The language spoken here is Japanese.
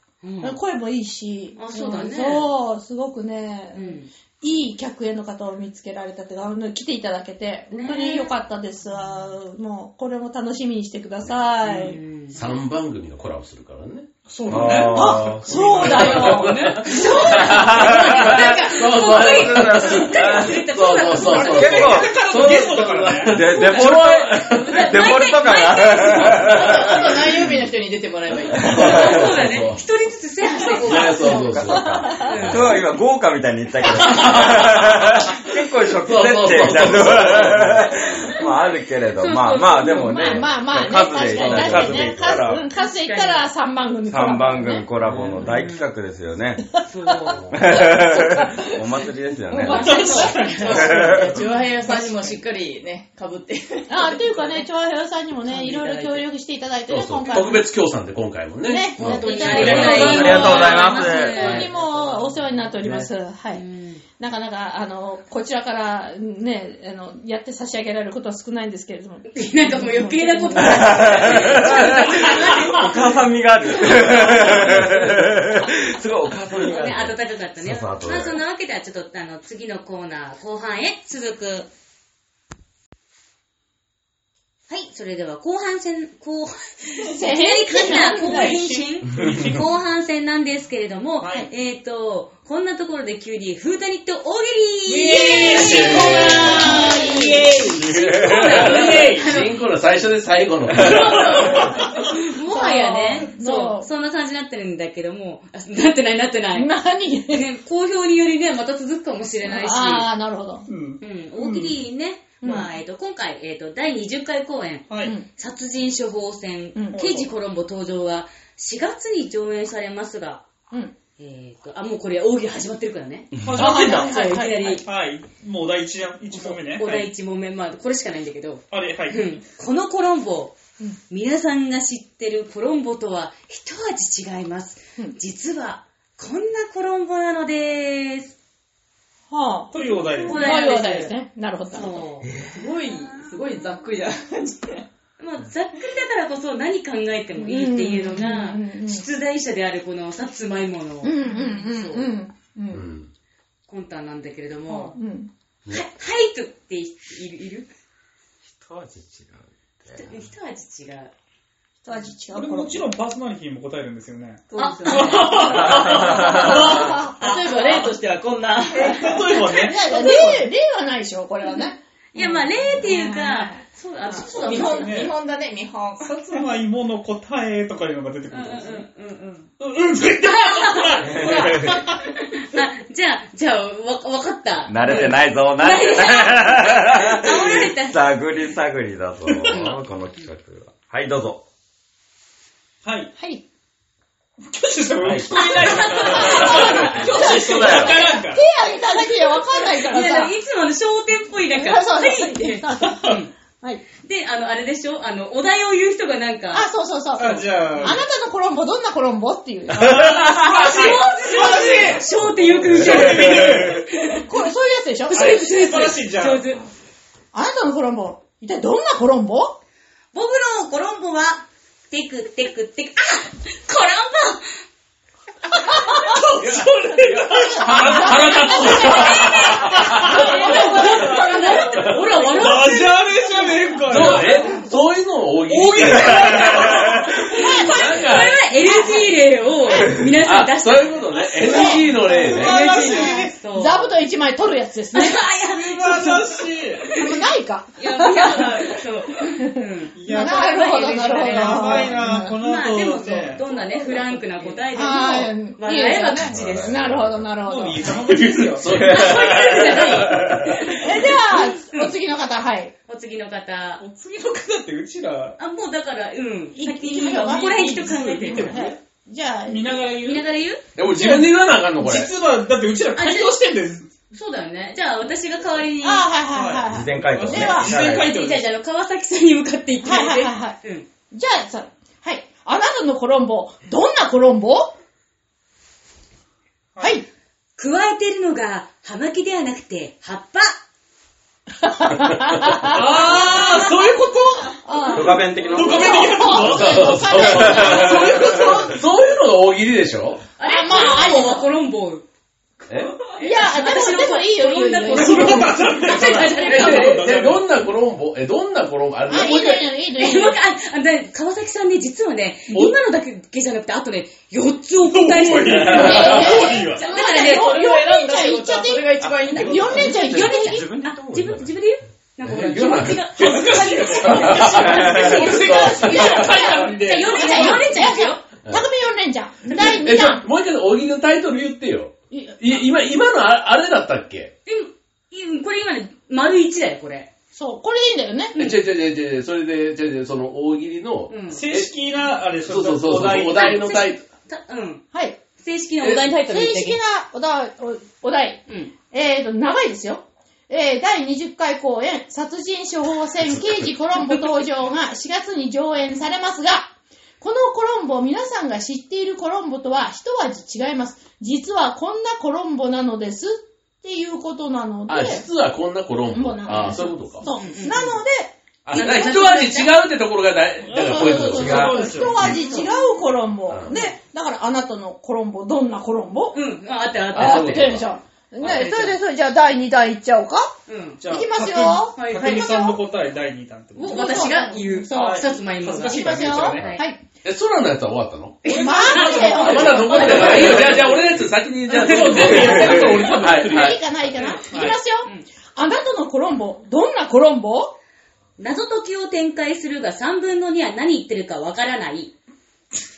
う、声もいいし、あそうだねんそう、すごくね、うんいい客演の方を見つけられたけど、あの、来ていただけて、本当に良かったですわ。もう、これも楽しみにしてください。 3番組がコラボするからね。そうだね。あ、そうだよ。そうそうそうそう。結構だからのゲストだからね。デ、デフォルト、デフォルトかなあと何曜日の人に出てもらえば いい。そうだね。一人ずつセットしていこうか。ねそうそうそう。そうは今、豪華みたいに言ったけど。結構食設定みたいそうそうそうな。まああるけれど、 まあまあでもね、まあまあまあ数ね、で確言っかたに確ら、数で言っかにね。数たうんら、数で言ったら3番組3番組。組コラボの大企画ですよね。お祭りですよね。ジョアヘアさんにもしっかりね、被って。あ、というかね、長平さんにもね、いろいろ協力していただいてそうね、そう今回も特。別協賛で今回もね。ね、うんやっていただあいりてがとうございますありがとうございます本当にもうお世話になっております。はい。なかなか、あの、こちらからね、あの、やって差し上げられることは少ないんですけれども。 なんかもう余計なこと。お母さん味がある。すごいお母さん味が ね、あ暖る。かかったね。そうそう暖かいまあそんなわけではちょっとあの次のコーナー後半へ続く。はい、それでは後半戦、後、変変な後な半戦、後半戦なんですけれども、はいえっ、ー、と、こんなところで急に、フータニット大喜利イエーイ新コーナーイエ新コーナー最初で最後 の。もはやね、そそ、うそううそんな感じになってるんだけども、あなってないなってない。何ね好評によりね、また続くかもしれないし。ああ、なるほど。うん、大喜利ね、うんまあ、えっ、と、今回、えっ、と、第20回公演、はうい。ん殺人処方箋、うん刑事コロンボ登場が4月に上演されますが、うん。えっ、と、あ、もうこれ、大喜利始まってるからね。始まってんだ。そういきなり、はい。もう第一弾、一問目ね。おは題い1問目、まあ、これしかないんだけど、あれ、はうい。ん、このコロンボ、皆さんが知ってるコロンボとは一味違います。うん実は、こんなコロンボなのです。はあ。というお題ですおこね。ういう話題ですね。なるほど。なるほどそう。ーイすごい、すごいざっくりだ。まあ、ざっくりだからこそ何考えてもいいっていうのがうんうんうんう、ん出題者であるこのさつまいものうんうんうんうう。んんコンタなんだけれども、うん。はハイトっているいる一味違う。一味違う。一味違これうもちろんパーソナリティも答えるんですよね。あ、例えば例としてはこんな。例えばいね。やいや、例、例はないでしょ、これはね。いや、まあ、例っていううんか、そうだ、そうだ、日そう本、だ日本だね、日本。さつまいもの答えとかいうのが出てくうんるうんですよね。んうんうん。うん、うん、絶対あ、じゃあ、じゃあ、わ、わかった。慣れてないぞ、慣れてあ煽られたない。。探り探りだぞ、この企画は。はい、どうぞ。はい。はい。挙手したら聞こえないから。挙手したらわからんから。手挙げただけじゃわかんないかいらや、さ。いつもの商店っぽいだから。そうはいそうってそううんはい。で、あの、あれでしょあの、お題を言う人がなんあか、、そうそうそう。あ あ、なじゃあ、たのコロンボ、どんなコロンボっていう。こあ、素晴らしい小ってよく受ける。れ、そういうやつでしょそうです上手素晴らしいじゃん上手。あなたのコロンボ、一体どんなコロンボ僕のコロンボは、テクテクテク、あコロンボ腹立ほら、笑ダジャレじゃねえかつそよう。えそういうのを大喜利。大喜利これは NG 例を皆さん出あ、してそういうことね。NG の例ね。らしいそう座布団一枚取るやつですね。素晴らしい。もうないか。いや、いやそう。うんいや、なるほど、なるほど。やばいな、このまあでも後そう、ね。どんなね、フランクな答えでも、ああ、笑えば勝ちいいでですす。ねなるほど、なるほもどう。いい感じですよ。そういうえ、では、お次の方、はい。お次の方。お次の方ってうちら、あ、もうだから、うん。い先にいきましょうここら辺きっと考えて見てもる。ね。じゃあ、見ながら言見なう。がら言うでも自分で言わなあかんの、これ。実は、だってうちら回答してんだよ。そうだよね。じゃあ、私が代わりに。あ、はいはいはいは事い。前回答ね。では事前回答じゃあ、じゃあ、川崎さんに向かっていってもらっはいて。はいはいうん。じゃあさ、はい。あなたのコロンボ、どんなコロンボはい。加えてるのが、葉巻ではなくて、葉っぱ。あー、そういうことドカベン的な。でも、そうそうそうそういうのが大喜利でしょあれあまあコロンボはコロンボ。えいや、私私ものでもいいよ、いいよ。いい転よんだそのままなんだよ。え、どんなコロンボ、え、どんなコロンボ、あれ、あ、いもうい一の回。よ、いいのよいいえ、の僕よ。あ、あだ川崎さんね、実はね、お今のだけじゃなくて、あとね、4つお答えしてる。多だい多いかわだらね、それを選んだ仕いっち事ゃっはてそれが一番いいんだよ。 4連ちゃん行っちゃっていい自分で言ったあ方自がいい分、自分で言うなんかほら、え気持ちが。恥ずかしいよ。俺が書いたんじゃあ、で。 4連ちゃん、4連ちゃんいくよ。匠4連ちゃん。第え、 2ちょ弾。もう一回、小木のタイトル言ってよ。いい今、今のああれだったっけでもいこれ今ね、丸1だよ、これ。そう、これでいいんだよね。え、ちょいちょいちょいちょい、それで、ちょいちょい、その大喜利の、うん。正式な、あれでしそょ、うそうそうそう、お題お題のタイトル。たうん。はい。正式なお題タイトル正言ってあげ式るなお題、おお題。うん。えーと、長いですよ。えー、第20回公演、殺人処方箋刑事コロンボ登場が4月に上演されますが、このコロンボ、皆さんが知っているコロンボとは一味違います。実はこんなコロンボなのです。っていうことなので、あ、実はこんなコロンボ。もうなんかあ、そういうことか。そうう。んうんうんなので、あ、だから一味違うってところがだ、だからポイントそう違そうう。そう一味違うコロンボう。んね。だからあなたのコロンボ、どんなコロンボうん。ああったあっあた。そうテンション。あね、それで、それじゃあ第2弾いっちゃおうか。うん。じゃあいきますよたくみはいたくみさんの答え第2弾ってことを私が言う。そうさつまいも恥ずがかいきしますいからねよ。そはれねい。え、空のやつは終わったのマジでよ。まだ残ってたから、いいよ。じゃあ、じゃあ、俺のやつ先に、じゃあ、そう、全部やってると俺多分やってるよ。いいかな、いいかな。いきますようん。あなたのコロンボ、どんなコロンボ謎解きを展開するが3分の2は何言ってるかわからない。